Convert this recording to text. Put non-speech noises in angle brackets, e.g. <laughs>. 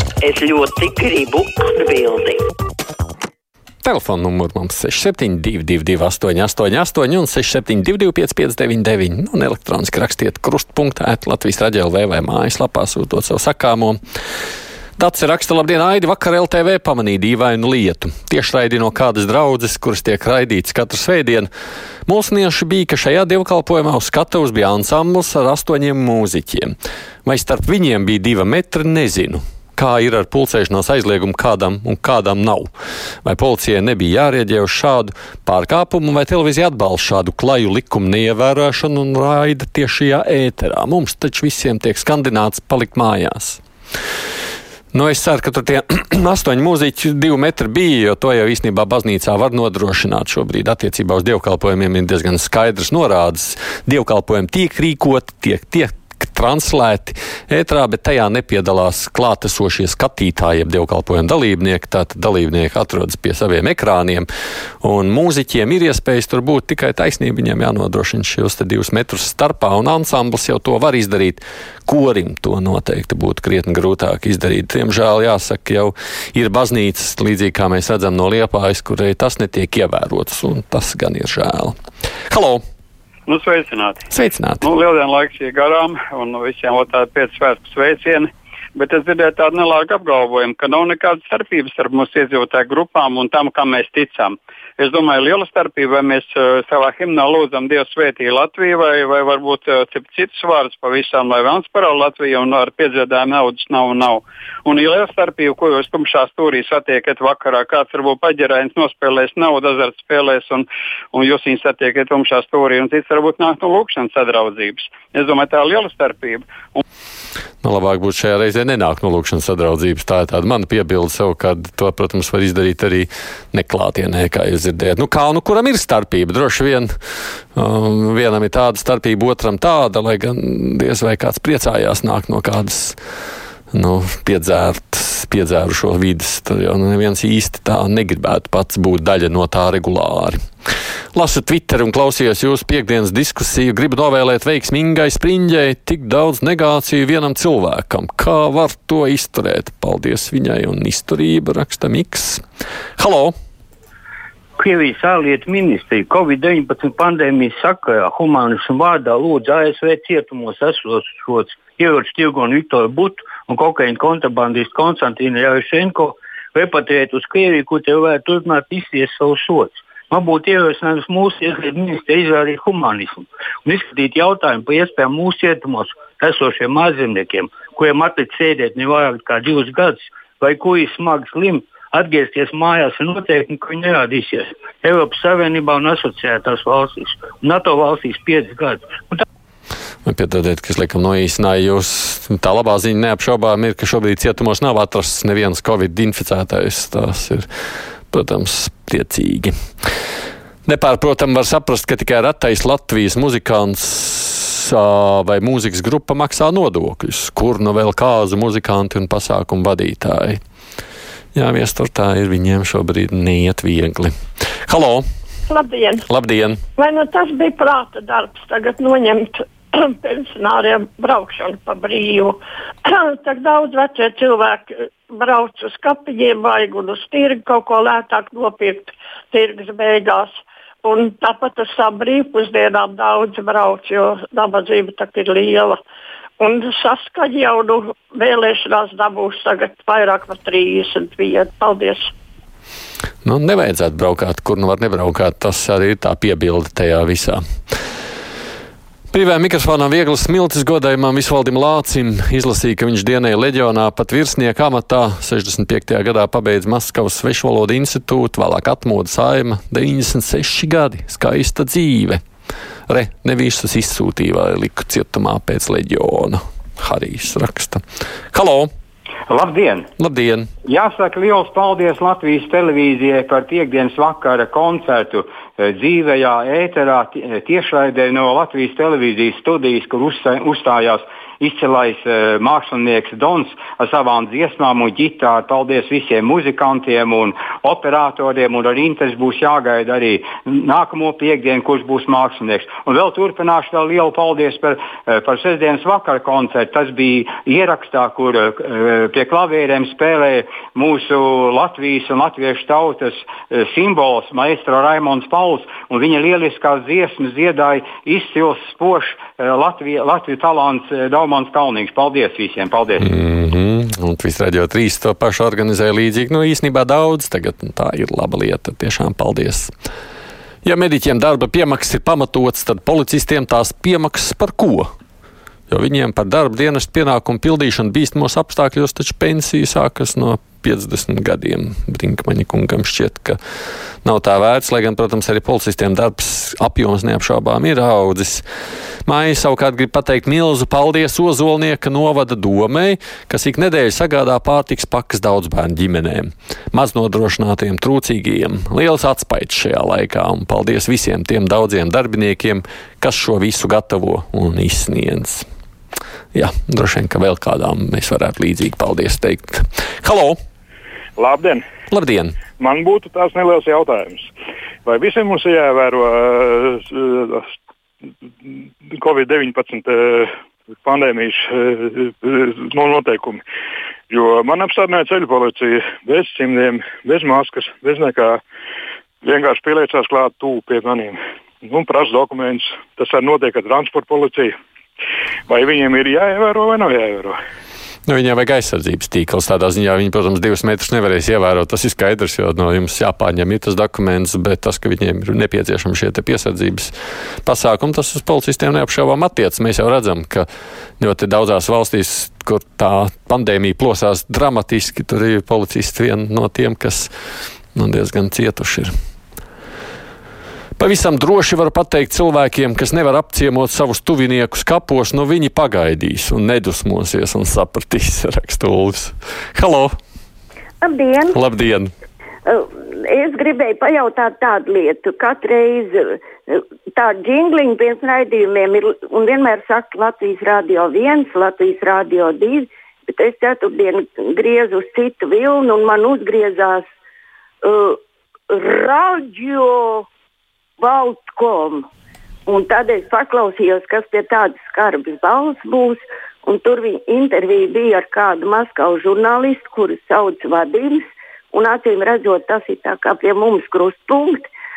Es ļoti gribu atbildēt. Telefona numurs mums 6722, 888, un 672, 559, un elektroniski rakstiet krustpunktā, Latvijas raidījumā vai mājaslapā sūtot savu sakāmo. Tāds raksta, labdien, Aidi, vakar LTV pamanīja dīvainu lietu. Tiešraidi no kādas draudzes, kuras tiek raidīts katru svētdienu. Mūsnieši bija, ka šajā dievkalpojumā uz skatuves bija ansambls ar astoņiem mūziķiem. Vai starp viņiem bija divi metri, nezinu kā ir ar pulcēšanās aizliegumu kādam un kādam nav. Vai policijai nebija jārieģē uz šādu pārkāpumu, vai televīzija atbalsta šādu klaju likumu neievērošanu un raida tiešajā ēterā. Mums taču visiem tiek skandināts palikt mājās. Nu, es ceru, ka tur tie <clears throat> astoņi mūziķi divi metri bija, jo to jau īstenībā baznīcā var nodrošināt šobrīd attiecībā uz dievkalpojumiem ir diezgan skaidrs norādes. Dievkalpojumi tiek rīkoti, tiek, tiek translēti ētrā, bet tajā nepiedalās klātesošie skatītāji, jeb dievkalpojuma dalībnieki. Tātad dalībnieki atrodas pie saviem ekrāniem, un mūziķiem ir iespējas tur būt tikai taisnība. Viņiem jānodrošina šos divus metrus starpā, un ansamblis jau to var izdarīt. Korim to noteikti būtu krietni grūtāk izdarīt. Diemžēl, jāsaka, jau ir baznīcas, līdzīgi kā mēs redzam no Liepājas, kurai tas netiek ievērots, un tas gan ir žēl. Halo! Nu, sveicināti. Sveicināti. Nu, Lieldienu laiks ir garām, un visiem ir tādi pieci svētku sveicieni. Bet es dzirdēju tādu nelāgu apgalvojumu, ka nav nekādas starpības starp mūsu iedzīvotāju grupām un tam, kam mēs ticam. Es domāju, liela starpība, vai mēs uh, savā himnā lūdzam Dievu svētī Latviju, vai, vai varbūt uh, citus vārdus pavisam, lai vēlams parāda Latviju un ar piedziedājumu naudas nav un nav. Un ir liela starpība, ko jūs tumšā stūrī satiekat vakarā. Kāds varbūt paģerājums nospēlēs naudu, azarts spēlēs, un, un jūs viņus satiekat tumšā stūrī, un cits varbūt nāk no lūkšanas sadraudzības. Es domāju, tā ir liela starpība. Un... Nu, labāk būtu šajā reizē nenākt no lūkšanas sadraudzības. Tā ir tāda mana piebilde savukārt. To, protams, var izdarīt arī neklātienē, kā jūs dzirdējat. Nu, kā nu kuram ir starpība? Droši vien um, vienam ir tāda starpība, otram tāda, lai gan diez vai kāds priecājās nākt no kādas nu, piedzērtas, piedzērušo vidas. Tad jau neviens īsti tā negribētu pats būt daļa no tā regulāri. Lasu Twitter un klausījos jūsu piekdienas diskusiju. Gribu novēlēt veiksmīgai spriņģei tik daudz negāciju vienam cilvēkam. Kā var to izturēt? Paldies viņai un izturība raksta Miks. Halo! Krievijas ārlietu ministrija Covid-19 pandēmijas sakarā humānismu vārdā lūdza ASV cietumos esošos ieroču tirgonu Viktoru Butu un kokaīna kontrabandistu Konstantīnu Jarošenko repatriēt uz Krieviju, kur tie varētu turpināt izciest savu sodu. Man būtu ierosinājums mūsu iekšlietu ministrija izrādīt humanismu un izskatīt jautājumu par iespējām mūsu cietumos esošiem mārzemniekiem, kuriem atlicis sēdēt ne vairāk kā divus gadus, vai kuri smagi slimi, atgriezties mājās ir noteikti, ka viņi nerādīsies Eiropas Savienībā un asociētās valstīs, NATO valstīs piecus gadus. Piedodiet, ka es laikam noīsināju jūs. Tā labā ziņa neapšaubām ir, ka šobrīd cietumos nav atrasts neviens covid inficētais. Tas ir, protams, priecīgi. Nepārprotam var saprast, ka tikai ratais Latvijas muzikants vai mūzikas grupa maksā nodokļus, kur nu vēl kāzu muzikanti un pasākumu vadītāji. Jā, viestur tā ir viņiem šobrīd neiet viegli. Halo! Labdien! Labdien! Vai nu tas bija prāta darbs tagad noņemt <clears throat> pensionāriem braukšanu pa brīvu. <clears throat> Tik daudz vecie cilvēki brauc uz kapijiem, vajag un uz tirgu kaut ko lētāk nopirkt tirgus beigās. Un tāpat uz tām brīvpusdienām daudz brauc, jo nabadzība ir liela. Un saskaņa jau nu vēlēšanās dabūs tagad vairāk par 31. Paldies! Nu, nevajadzētu braukāt, kur nu var nebraukāt. Tas arī ir tā piebilde tajā visā. Brīvajā mikrofonā vieglas smiltis godējumam Visvaldim Lācim izlasīja, ka viņš dienēja leģionā pat virsnieka amatā. 65. gadā pabeidza Maskavas svešvalodu institūtu, vēlāk atmoda saima 96 gadi. Skaista dzīve. Re, ne visus izsūtīja vai liku cietumā pēc leģiona. Harijs raksta. Halo! Labdien! Labdien! Jāsaka liels paldies Latvijas televīzijai par piekdienas vakara koncertu. dzīvajā ēterā tiešraidē no Latvijas televīzijas studijas, kur uzstājās izcilais uh, mākslinieks Dons ar savām dziesmām un ģitāru. Paldies visiem muzikantiem un operatoriem. Un ar interesi būs jāgaida arī nākamo piekdienu, kurš būs mākslinieks. Un vēl turpināšu vēl lielu paldies par, uh, par sestdienas vakara koncertu. Tas bija ierakstā, kur uh, pie klavierēm spēlēja mūsu Latvijas un latviešu tautas simbols maestro Raimons Pauls. Viņa lieliskās dziesmas dziedāja izcils, spožs Latvijas talants. Uh, Raumans Kalnīgs. Paldies visiem! Paldies! Mm -hmm. Un viss radio trīs to pašu organizēja līdzīgi. Nu, īsnībā daudz tagad tā ir laba lieta. Tiešām paldies! Ja mediķiem darba piemaksas ir pamatots, tad policistiem tās piemaksas par ko? Jo viņiem par darba dienestu pienākumu pildīšanu bīstamos apstākļos taču pensija sākas no 50 gadiem. Brinkmaņa kungam šķiet, ka nav tā vērts, lai gan, protams, arī policistiem darbs apjoms neapšaubām ir audzis. Māja savukārt grib pateikt milzu paldies Ozolnieka novada domai, kas ik nedēļu sagādā pārtiks pakas daudz bērnu ģimenēm, maznodrošinātiem, trūcīgiem. Liels atspaids šajā laikā un paldies visiem tiem daudziem darbiniekiem, kas šo visu gatavo un izsniedz. Jā, droši vien, ka vēl kādām mēs varētu līdzīgi paldies teikt. Halo! Labdien! Labdien! Man būtu tāds neliels jautājums. Vai visiem mums ir jāievēro uh, Covid-19 uh, pandēmijas uh, noteikumi? Jo man apstādināja ceļu policija bez cimdiem, bez maskas, bez nekā. Vienkārši pieliecās klāt tuvu pie maniem un prasa dokumentus. Tas arī notiek ar transporta policiju. Vai viņiem ir jāievēro vai nav jāievēro? Nu, viņiem vajag aizsardzības tīkls. Tādā ziņā viņi, protams, divus metrus nevarēs ievērot. Tas ir skaidrs, jo no jums jāpārņem ir tas dokuments, bet tas, ka viņiem ir nepieciešami šie piesardzības pasākumi, tas uz policistiem neapšaubām attiecas. Mēs jau redzam, ka ļoti daudzās valstīs, kur tā pandēmija plosās dramatiski, tur ir policisti vien no tiem, kas nu, diezgan cietuši ir. Pavisam droši var pateikt cilvēkiem, kas nevar apciemot savus tuviniekus kapos, nu viņi pagaidīs un nedusmosies un sapratīs, <laughs> raksta Ulris. Halo! Labdien! Labdien! Uh, es gribēju pajautāt tādu lietu. Katru reizi uh, tādu jingliņu pirms raidījumiem ir un vienmēr saka Latvijas Rādio 1, Latvijas Rādio 2, bet es ceturtdien griezu uz citu vilnu un man uzgriezās uh, radio Baltkom. Un tad es paklausījos, kas pie tādas skarbas balss būs. Tur viņa intervija bija ar kādu Maskavu žurnālistu, kurus sauc Vadims. Acīm redzot, tas ir kā pie mums krustpunkts.